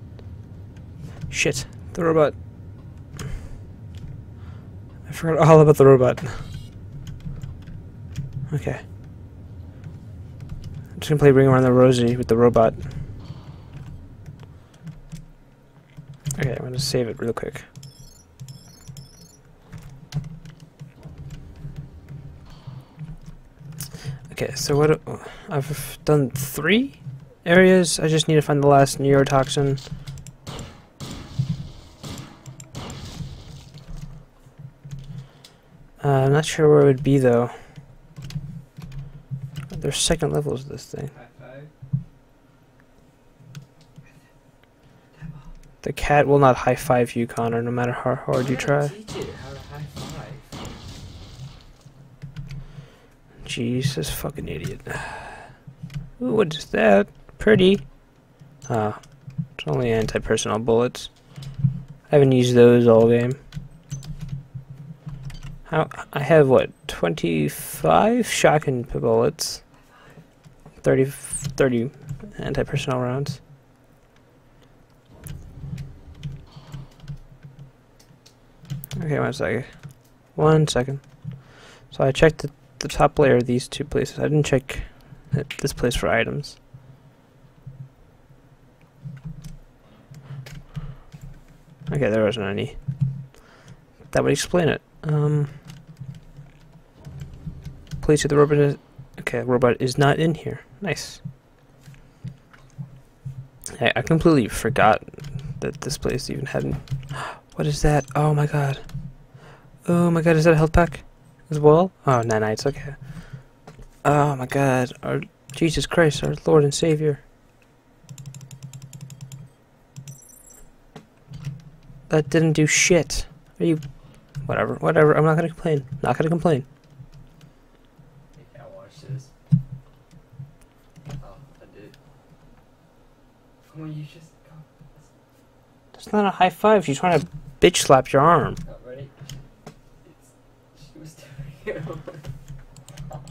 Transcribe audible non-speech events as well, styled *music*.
shit, the robot. I forgot all about the robot. Okay. I'm just gonna play Ring Around the Rosie with the robot. Okay, I'm gonna save it real quick. Okay, so what? I've done three areas. I just need to find the last neurotoxin. Uh, I'm not sure where it would be though. There's second levels of this thing. The cat will not high five you, Connor, no matter how hard you try. Jesus fucking idiot. Ooh, what is that? Pretty. Ah, it's only anti-personnel bullets. I haven't used those all game. How I have what 25 shotgun bullets, 30 30 anti-personnel rounds. Okay, one second. One second. So I checked the, the top layer of these two places. I didn't check this place for items. Okay, there wasn't any. That would explain it. Um, place of the robot is okay. Robot is not in here. Nice. I, I completely forgot that this place even had. *gasps* What is that? Oh my god. Oh my god, is that a health pack as well? Oh, nanites, okay. Oh my god, our Jesus Christ, our Lord and Savior. That didn't do shit. Are you... Whatever, whatever, I'm not gonna complain. Not gonna complain. You can't watch this. Oh, I did. You just. That's not a high five, she's trying to bitch slap your arm. Not ready. It's, she was doing it. *laughs*